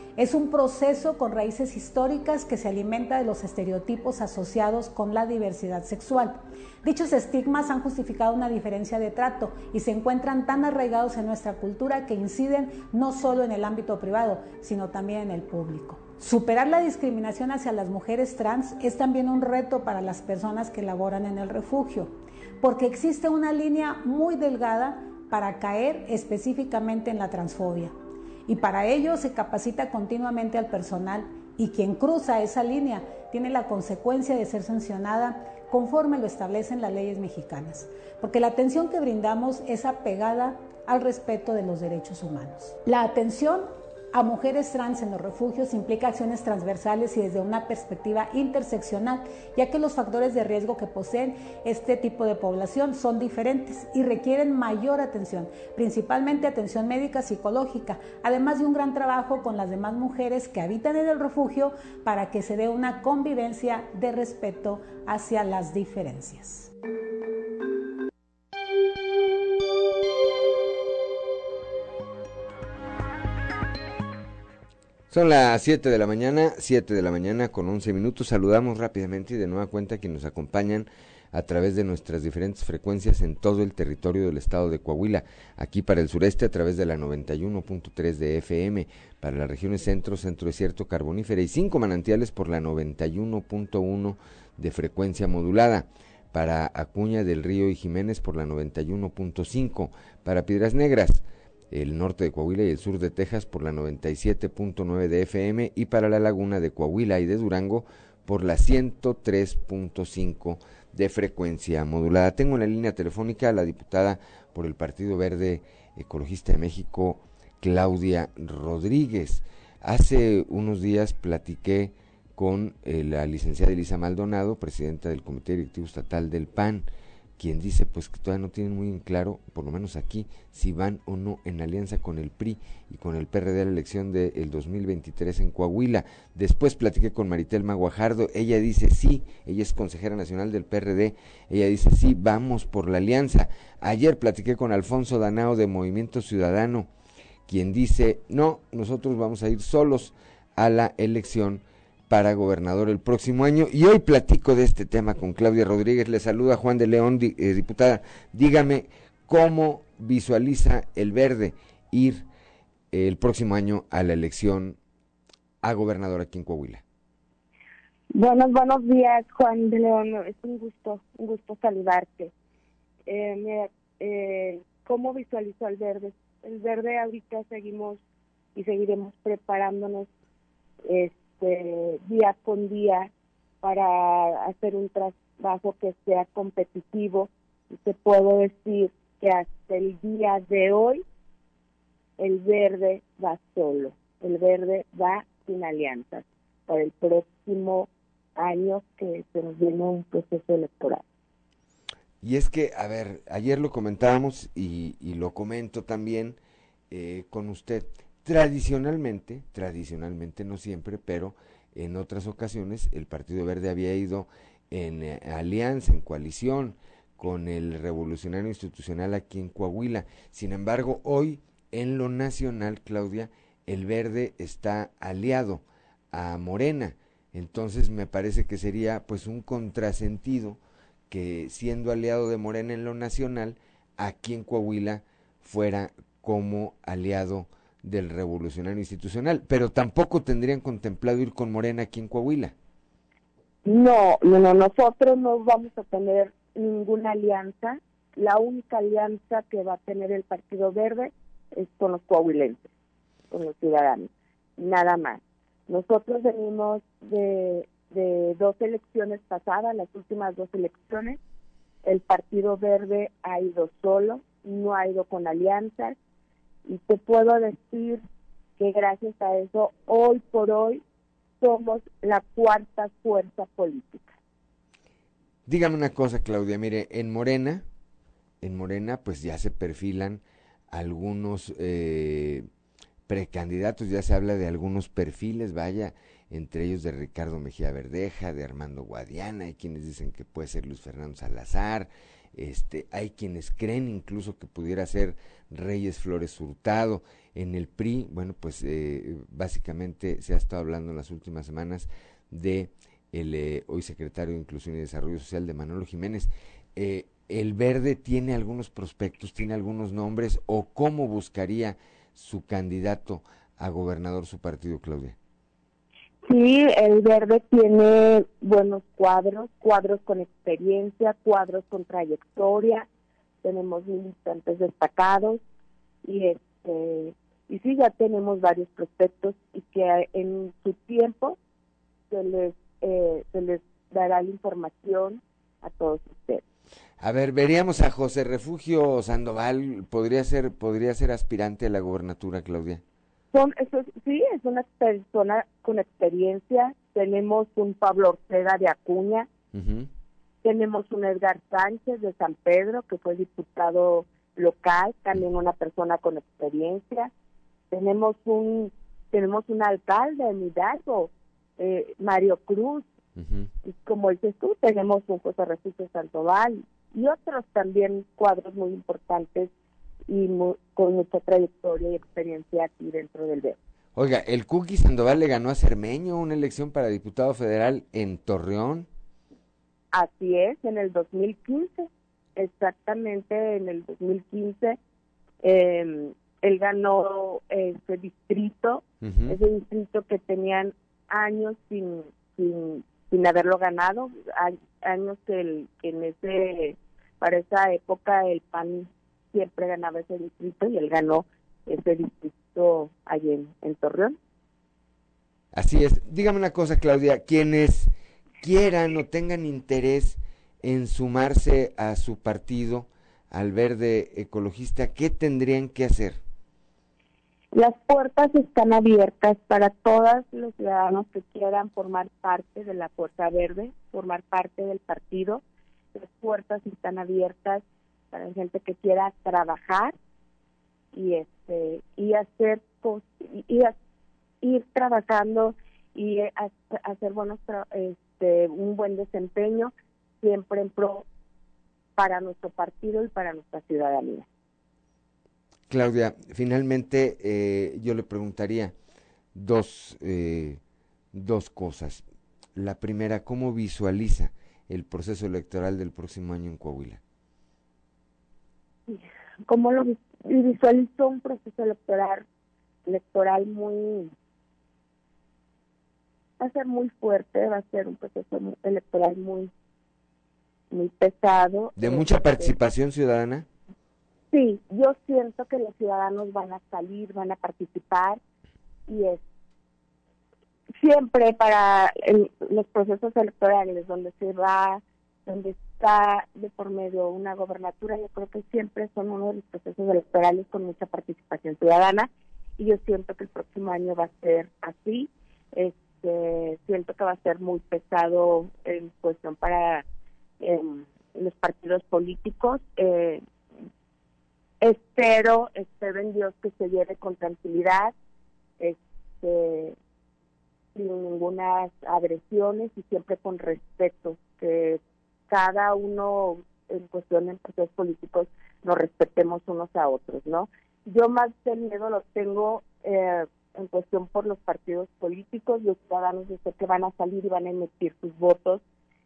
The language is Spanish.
Es un proceso con raíces históricas que se alimenta de los estereotipos asociados con la diversidad sexual. Dichos estigmas han justificado una diferencia de trato y se encuentran tan arraigados en nuestra cultura que inciden no solo en el ámbito privado, sino también en el público. Superar la discriminación hacia las mujeres trans es también un reto para las personas que laboran en el refugio, porque existe una línea muy delgada para caer específicamente en la transfobia. Y para ello se capacita continuamente al personal y quien cruza esa línea tiene la consecuencia de ser sancionada conforme lo establecen las leyes mexicanas, porque la atención que brindamos es apegada al respeto de los derechos humanos. La atención a mujeres trans en los refugios implica acciones transversales y desde una perspectiva interseccional, ya que los factores de riesgo que poseen este tipo de población son diferentes y requieren mayor atención, principalmente atención médica psicológica, además de un gran trabajo con las demás mujeres que habitan en el refugio para que se dé una convivencia de respeto hacia las diferencias. Son las 7 de la mañana, 7 de la mañana con 11 minutos. Saludamos rápidamente y de nueva cuenta que nos acompañan a través de nuestras diferentes frecuencias en todo el territorio del estado de Coahuila. Aquí para el sureste a través de la 91.3 de FM, para las regiones centro, centro desierto, carbonífera y cinco manantiales por la 91.1 de frecuencia modulada. Para Acuña del Río y Jiménez por la 91.5. Para Piedras Negras el norte de Coahuila y el sur de Texas por la 97.9 de FM y para la laguna de Coahuila y de Durango por la 103.5 de frecuencia modulada. Tengo en la línea telefónica a la diputada por el Partido Verde Ecologista de México, Claudia Rodríguez. Hace unos días platiqué con eh, la licenciada Elisa Maldonado, presidenta del Comité Directivo Estatal del PAN, quien dice pues que todavía no tienen muy en claro, por lo menos aquí, si van o no en alianza con el PRI y con el PRD a la elección del 2023 en Coahuila. Después platiqué con Maritel Maguajardo, ella dice sí, ella es consejera nacional del PRD, ella dice sí, vamos por la alianza. Ayer platiqué con Alfonso Danao de Movimiento Ciudadano, quien dice no, nosotros vamos a ir solos a la elección para gobernador el próximo año. Y hoy platico de este tema con Claudia Rodríguez. Le saluda Juan de León, eh, diputada. Dígame cómo visualiza el verde ir el próximo año a la elección a gobernador aquí en Coahuila. Buenos, buenos días, Juan de León. Es un gusto, un gusto saludarte. Eh, eh, ¿Cómo visualizo el verde? El verde ahorita seguimos y seguiremos preparándonos este, este, día con día para hacer un trabajo que sea competitivo. Y te puedo decir que hasta el día de hoy el verde va solo, el verde va sin alianzas para el próximo año que se nos viene un proceso electoral. Y es que, a ver, ayer lo comentábamos y, lo comento también eh, con usted. Tradicionalmente, tradicionalmente no siempre, pero en otras ocasiones el Partido Verde había ido en eh, alianza, en coalición con el Revolucionario Institucional aquí en Coahuila. Sin embargo, hoy en lo nacional, Claudia, el Verde está aliado a Morena. Entonces me parece que sería pues un contrasentido que siendo aliado de Morena en lo nacional, aquí en Coahuila fuera como aliado del revolucionario institucional, pero tampoco tendrían contemplado ir con Morena aquí en Coahuila. No, no, no, nosotros no vamos a tener ninguna alianza. La única alianza que va a tener el Partido Verde es con los coahuilenses, con los ciudadanos, nada más. Nosotros venimos de, de dos elecciones pasadas, las últimas dos elecciones. El Partido Verde ha ido solo, no ha ido con alianzas y te puedo decir que gracias a eso, hoy por hoy, somos la cuarta fuerza política. Dígame una cosa, Claudia, mire, en Morena, en Morena, pues ya se perfilan algunos eh, precandidatos, ya se habla de algunos perfiles, vaya, entre ellos de Ricardo Mejía Verdeja, de Armando Guadiana, hay quienes dicen que puede ser Luis Fernando Salazar, este, hay quienes creen incluso que pudiera ser Reyes Flores Hurtado. En el PRI, bueno, pues eh, básicamente se ha estado hablando en las últimas semanas de el eh, hoy secretario de Inclusión y Desarrollo Social de Manolo Jiménez. Eh, ¿El Verde tiene algunos prospectos, tiene algunos nombres o cómo buscaría su candidato a gobernador su partido, Claudia? Sí, el verde tiene buenos cuadros, cuadros con experiencia, cuadros con trayectoria, tenemos militantes destacados y este y sí ya tenemos varios prospectos y que en su tiempo se les eh, se les dará la información a todos ustedes. A ver, veríamos a José Refugio Sandoval, podría ser podría ser aspirante a la gobernatura, Claudia eso, sí, es una persona con experiencia. Tenemos un Pablo Ortega de Acuña, tenemos un Edgar Sánchez de San Pedro, que fue diputado local, también una persona con experiencia. Tenemos un tenemos un alcalde en Hidalgo, eh, Mario Cruz, y como dices tú, tenemos un José Refugio Santoval y otros también cuadros muy importantes y con mucha trayectoria y experiencia aquí dentro del verde. Oiga, el Cookie Sandoval le ganó a Cermeño una elección para diputado federal en Torreón. Así es, en el 2015, exactamente en el 2015, eh, él ganó ese distrito, ese distrito que tenían años sin, sin, sin haberlo ganado, años que, el, que en ese, para esa época el PAN siempre ganaba ese distrito y él ganó ese distrito allí en, Torreón. Así es. Dígame una cosa, Claudia, quienes quieran o tengan interés en sumarse a su partido, al verde ecologista, ¿qué tendrían que hacer? Las puertas están abiertas para todos los ciudadanos que quieran formar parte de la Fuerza Verde, formar parte del partido. Las puertas están abiertas para gente que quiera trabajar y este y hacer y, ir trabajando y hacer buenos este un buen desempeño siempre en pro para nuestro partido y para nuestra ciudadanía. Claudia, finalmente eh, yo le preguntaría dos, eh, dos cosas. La primera, ¿cómo visualiza el proceso electoral del próximo año en Coahuila? ¿Cómo lo visualizo un proceso electoral, electoral muy va a ser muy fuerte, va a ser un proceso electoral muy muy pesado. ¿De mucha este, participación ciudadana? Sí, yo siento que los ciudadanos van a salir, van a participar y es siempre para los procesos electorales donde se va, donde está de por medio una gobernatura, yo creo que siempre son uno de los procesos electorales con mucha participación ciudadana y yo siento que el próximo año va a ser así. Este, siento que va a ser muy pesado en cuestión para em, los partidos políticos. Eh, espero, espero en Dios que se lleve con tranquilidad, este, sin ninguna agresiones y siempre con respeto, que cada uno en cuestión de procesos políticos nos respetemos unos a otros, ¿no? Yo más del miedo lo tengo eh, en cuestión por los partidos políticos, los ciudadanos sé que van a salir y van a emitir sus votos